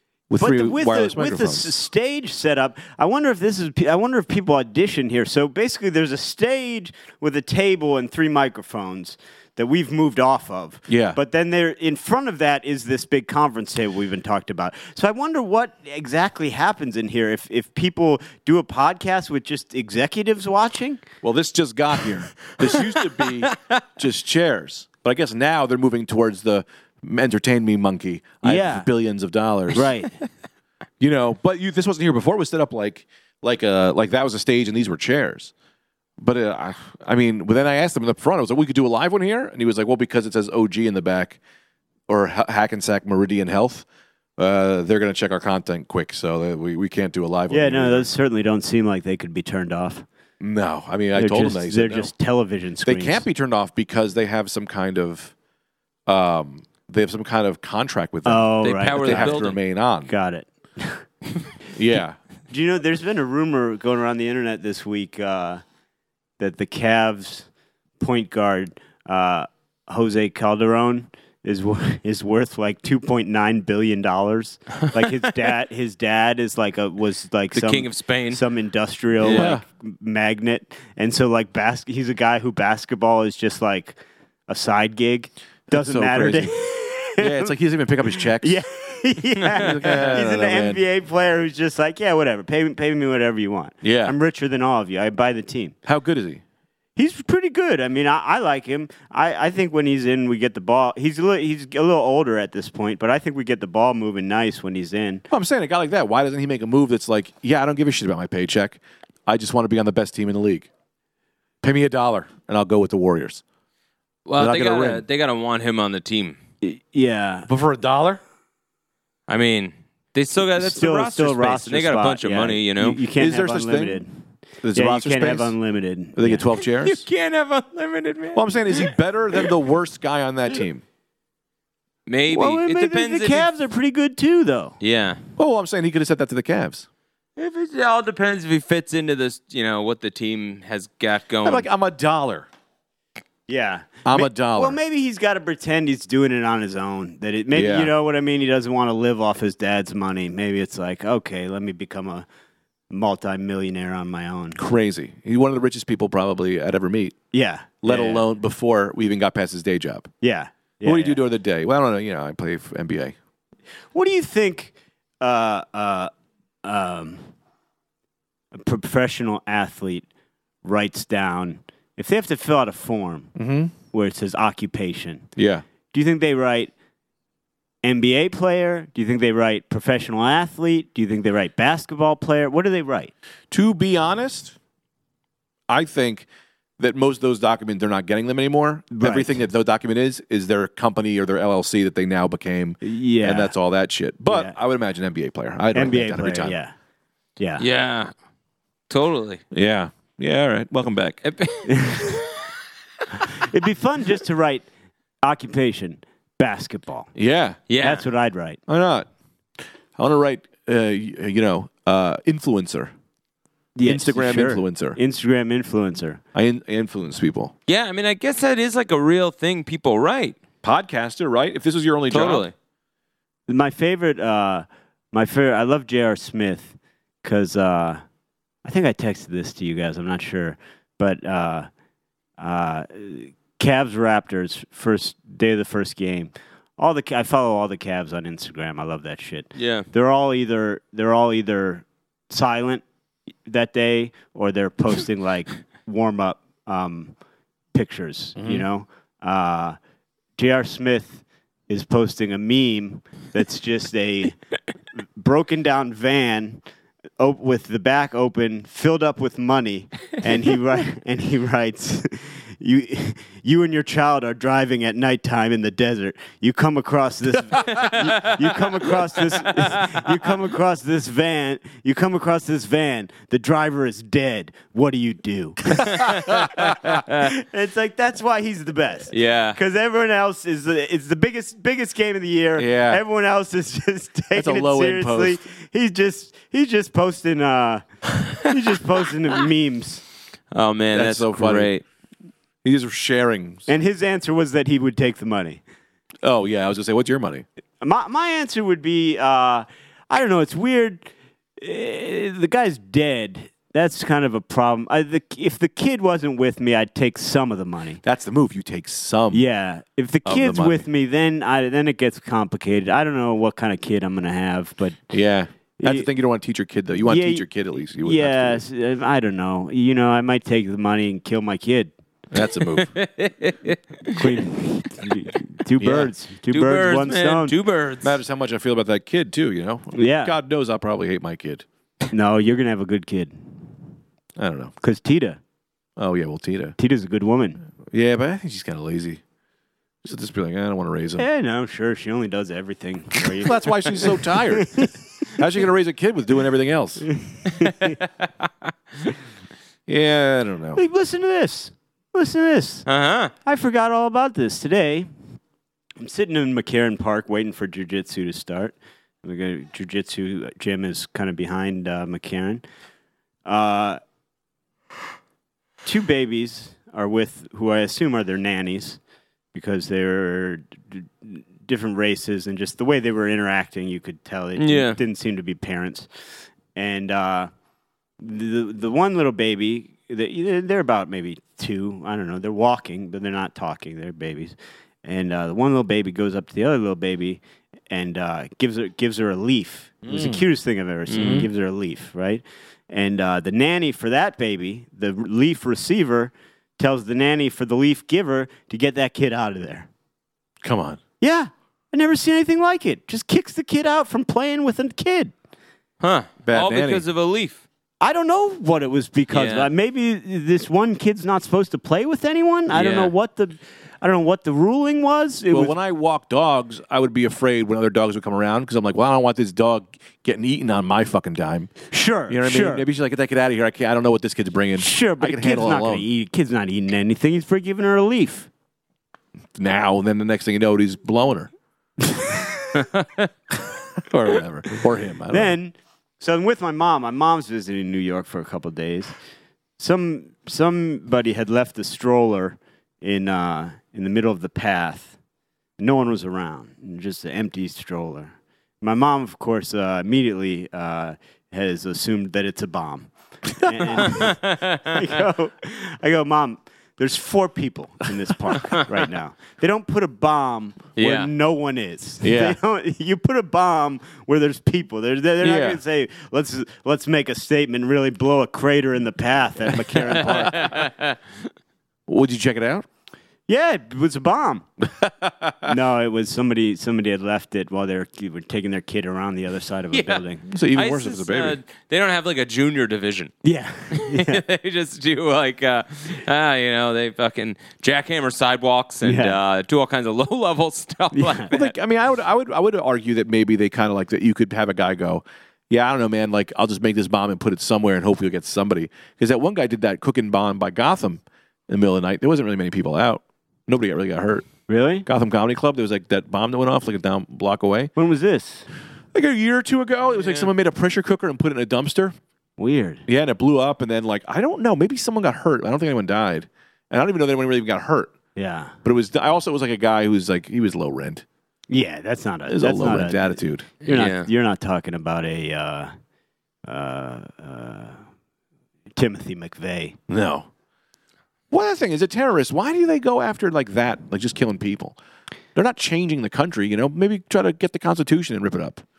with But three the, with wireless the, with the microphones. s- stage setup, I wonder if this is. pe- I wonder if people audition here. So basically, there's a stage with a table and three microphones that we've moved off of. Yeah. But then there, in front of that, is this big conference table we've been talked about. So I wonder what exactly happens in here. If if people do a podcast with just executives watching, well, this just got here. this used to be just chairs, but I guess now they're moving towards the entertain me monkey. I Yeah. have billions of dollars. right? you know but you this wasn't here before it was set up like like uh like that was a stage and these were chairs but uh, I, I mean but then i asked him up front i was like we could do a live one here and he was like well because it says og in the back or H- hackensack meridian health uh, they're going to check our content quick so that we, we can't do a live yeah. one No, here. those certainly don't seem like they could be turned off. no i mean i They're told just, him that he said they're no. just television they screens. can't be turned off because they have some kind of um they have some kind of contract with them Oh, They right. power they the have to building. remain on Got it. yeah Do you know there's been a rumor going around the internet this week uh, that the Cavs point guard uh, Jose Calderon is wo- is worth like 2.9 billion dollars. Like his dad, his dad is like a was like The some, king of Spain. some industrial Yeah. like magnet, and so like bas- he's a guy who basketball is just like a side gig. Doesn't so matter. To crazy. yeah it's like he doesn't even pick up his checks yeah. yeah. He's that man. an NBA player who's just like, yeah, whatever. Pay, pay me whatever you want. Yeah. I'm richer than all of you. I buy the team. how good is he He's pretty good. I mean, I, I like him. I, I think when he's in, we get the ball. He's a, little, he's a little older at this point, but I think we get the ball moving nice when he's in. Well, I'm saying a guy like that, why doesn't he make a move that's like, yeah, I don't give a shit about my paycheck. I just want to be on the best team in the league. Pay me a dollar and I'll go with the Warriors. Well, not they gonna gotta win. they gotta want him on the team. Yeah. But for a dollar? I mean, they still got that's still, the roster still space, roster and they got a spot, bunch of yeah. money. You know, You, can't Is there have such thing? unlimited. There's yeah, you roster can't have space? unlimited. They get 12 chairs. You can't have unlimited, man. Well, I'm saying, is he better than the worst guy on that team? maybe Well, it maybe depends. The if you- Cavs are pretty good too, though. yeah, Oh, I'm saying he could have said that to the Cavs. if it, it all depends if he fits into this, you know, what the team has got going. I'm like, uh, I'm a dollar. Yeah. I'm Ma- a dollar. Well, maybe he's got to pretend he's doing it on his own. That it, maybe Yeah. you know what I mean. He doesn't want to live off his dad's money. Maybe it's like, okay, let me become a multi-millionaire on my own. Crazy. He's one of the richest people probably I'd ever meet, Yeah. let Yeah, yeah. alone before we even got past his day job. Yeah. what do Yeah, you do during the day? Well, I don't know. You know, I play f- NBA. yeah. What do you think? Uh, uh, um, a professional athlete writes down if they have to fill out a form Mm-hmm. where it says occupation. Yeah. Do you think they write NBA player? Do you think they write professional athlete? Do you think they write basketball player? What do they write? To be honest, I think that most of those documents, they're not getting them anymore. Right. Everything that the document is, is their company or their LLC that they now became. Yeah. And that's all that shit. But Yeah. I would imagine NBA player. I'd write that NBA down player. every time. Yeah. Yeah. yeah, totally. Yeah. Yeah. All right. Welcome back. It'd be fun just to write occupation basketball. Yeah. yeah, That's what I'd write. Why not? I want to write, uh, y- you know, uh, influencer. Yes, Instagram sure. influencer. Instagram influencer. I in- influence people. yeah. I mean, I guess that is like a real thing people write. Podcaster, right? If this was your only Totally. job, My favorite. Uh, my favorite. I love J.R. Smith because uh, I think I texted this to you guys. I'm not sure, but uh, uh, Cavs Raptors first day of the first game. All the Ca- I follow all the Cavs on Instagram. I love that shit. Yeah. They're all either they're all either silent that day or they're posting like warm up um, pictures. You know, uh, J.R. Smith is posting a meme that's just a broken down van op- with the back open, filled up with money, and he wri- and he writes, "You, you and your child are driving at nighttime in the desert. You come across this, you, you come across this, you come across this van. You come across this van. The driver is dead. What do you do?" it's like that's why he's the best. Yeah. Because everyone else is the, it's the biggest biggest game of the year. Yeah. Everyone else is just taking a it low-end seriously. He's just he's just posting uh he's just posting memes. Oh man, That's that's, so funny. great. he's sharing. And his answer was that he would take the money. oh yeah, I was gonna say, what's your money? My my answer would be uh I don't know, it's weird. Eh, the guy's dead. That's kind of a problem. I, the, if the kid wasn't with me, I'd take some of the money. That's the move. You take some. Yeah, if the the kid's money. with me, then I then it gets complicated. I don't know what kind of kid I'm gonna have, but Yeah. That's Ye- the thing. You don't want to teach your kid though. You want to Yeah, teach your kid at least. You would have to do yeah, this. s- uh, I don't know. You know, I might take the money and kill my kid. That's a move. Clean two birds, two, Two birds, birds, one man. stone. Two birds. Matters how much I feel about that kid too. You know. Yeah. God knows I'll probably hate my kid. No, you're gonna have a good kid I don't know. because Tita, Oh yeah, well Tita. Tita's a good woman. Yeah, but I think she's kind of lazy. She'll just be like, I don't want to raise him. Yeah, Eh, no, sure, she only does everything for you. Well, that's why she's so tired. How's she gonna raise a kid with doing everything else? yeah, I don't know. Hey, Listen to this. Listen to this. Uh huh. I forgot all about this today. I'm sitting in McCarran Park waiting for jujitsu to start. We got jujitsu gym is kind of behind uh, McCarran. Uh, two babies are with who I assume are their nannies because they're d- d- different races and just the way they were interacting, you could tell it Yeah. didn't seem to be parents. And uh, the the one little baby they- they're about maybe two i don't know they're walking but they're not talking they're babies and uh, the one little baby goes up to the other little baby and uh, gives her gives her a leaf it was the cutest thing i've ever seen gives her a leaf right and uh, the nanny for that baby the leaf receiver tells the nanny for the leaf giver to get that kid out of there Come on. yeah i never seen anything like it just kicks the kid out from playing with a kid Huh. Bad all nanny. because of a leaf. I don't know what it was because of. Yeah. Uh, Maybe this one kid's not supposed to play with anyone. I don't Yeah. know what the I don't know what the ruling was. It Well, was when I walk dogs, I would be afraid when other dogs would come around because I'm like, well, I don't want this dog getting eaten on my fucking dime. sure, You know what sure. I mean? Maybe she's like, get that kid out of here. I can't. I don't know what this kid's bringing. Sure, I but a can kid's handle it not gonna alone. eat. Kid's not eating anything. He's for giving her a leaf. now. And then the next thing you know, he's blowing her. or whatever. Or him. I don't know. Then, so I'm with my mom. My mom's visiting New York for a couple of days. Some somebody had left the stroller in uh, in the middle of the path. No one was around. and Just an empty stroller. My mom, of course, uh, immediately uh, has assumed that it's a bomb. And I go, I go, mom. There's four people in this park right now. They don't put a bomb Yeah. where no one is. Yeah. They don't- you put a bomb where there's people. They're, they're, they're not Yeah. going to say let's let's make a statement, really blow a crater in the path at McCarran Park. Would you check it out? Yeah, it was a bomb. no, it was somebody somebody had left it while they were, they were taking their kid around the other side of a building. So even ISIS, worse if it's a baby. uh, they don't have like a junior division. Yeah. they just do like, uh, uh, you know, they fucking jackhammer sidewalks and Yeah. uh, do all kinds of low level stuff like that. like, I mean, I would, I would, I would argue that maybe they kind of like that. You could have a guy go, "Yeah, I don't know, man. Like, I'll just make this bomb and put it somewhere and hopefully you'll get somebody." Because that one guy did that cooking bomb by Gotham in the middle of the night. There wasn't really many people out. Nobody got really got hurt. really? Gotham Comedy Club. There was like that bomb that went off like a down block away, When was this? like a year or two ago. It was like someone made a pressure cooker and put it in a dumpster. Weird. Yeah, and it blew up. And then like I don't know, maybe someone got hurt. I don't think anyone died, and I don't even know that anyone really even got hurt. Yeah. But it was. I also was like a guy who was like he was low rent. Yeah, that's not a It was that's a low not rent attitude. You're not Yeah. you're not talking about a uh, uh, uh, Timothy McVeigh. No. One other thing is a terrorist. Why do they go after like that, like just killing people? They're not changing the country, you know. Maybe try to get the Constitution and rip it up.